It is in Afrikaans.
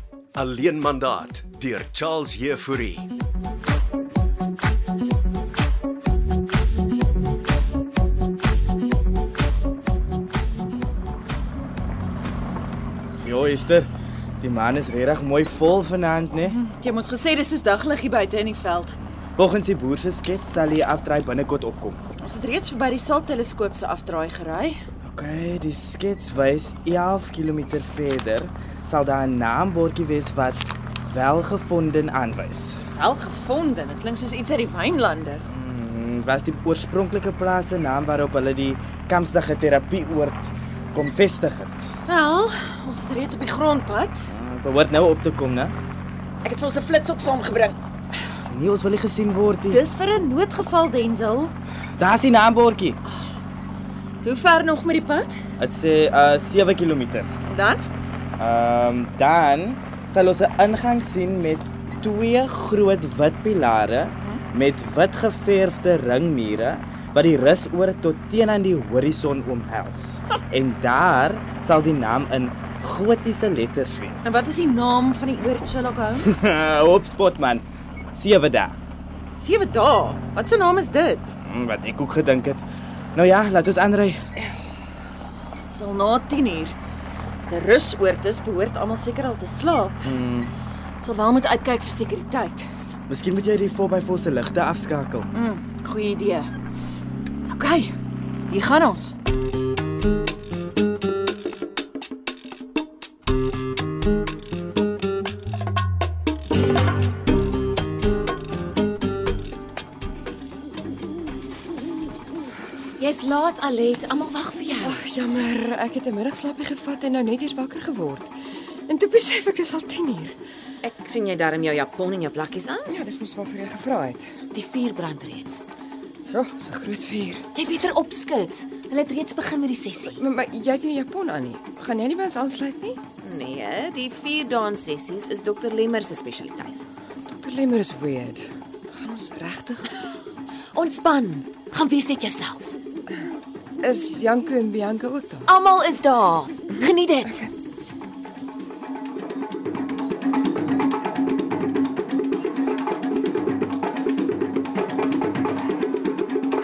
Alleen mandaat deur Charles Heffouri. Jo, Ja, Esther, die man is regtig mooi vol vanaand, né? Jy moes gesê dis soos daglig hier buite in die veld. Volgens die boer se skets sal hy afdraai binnekort opkom. Ons het reeds verby die sailteleskoop se afdraai gery. OK, die skets wys 11 km verder sal daar 'n naambordjie wees wat welgevonden aanwys. Wel gevonden. Dit klink soos iets uit die wynlande. Hmm, was die oorspronklike plaas se naam waarop hulle die Kampsdag terapieoord kom vestig het. Wel, ons is reeds op die grondpad. Ah, Behoort nou op te kom, né? Ek het vir ons 'n flits ook saamgebring. Nee, ons wil nie gesien word nie. Dis vir 'n noodgeval, Denzel. Daar's die naambordjie. Hoe ver nog met die pad? Dit sê uh 7 km. En dan? Ehm um, dan sal ons 'n ingang sien met twee groot wit pilare met wit geverfde ringmure wat die rus oor tot teen aan die horison omhels. En daar sal die naam in gotiese letters wees. En wat is die naam van die oord Sherlock Holmes? op spot man. Sewe dae. Sewe dae. Wat se naam is dit? Hmm, wat ek ook gedink het. Nou ja, laat ons aanry. Sal na 10uur. As dit rusoord is, behoort almal seker al te slaap. Hmm, Sal wel moet uitkyk vir sekuriteit. miskien moet jy die 4x4 se ligte afskakel. Mm, goeie idee. OK. Hier gaan ons. Jy's laat, Alet. Almal wag vir jou. Ag, jammer, ek het 'n middagslaapie gevat en nou net eers wakker geword. En toe besef ek dis al 10uur. Ek sien jy darm jou japon en jou plakkies aan. Ja, dis mos waarvoor jy gevra het. Die vuur brand reeds. Ja, dis 'n groot vuur. Jy beter opskit. Hulle het reeds begin met die sessie. Maar, maar jy het nie 'n Japon aan nie. Gaan jy nie by ons aansluit nie? Nee, die vuur dans sessies is dokter Lemmer se spesialiteit. Dokter Lemmer is weird. Gaan ons regtig? Ontspan. Gaan wees net jouself. Is Janko en Bianca ook daar? Almal is daar. Geniet dit.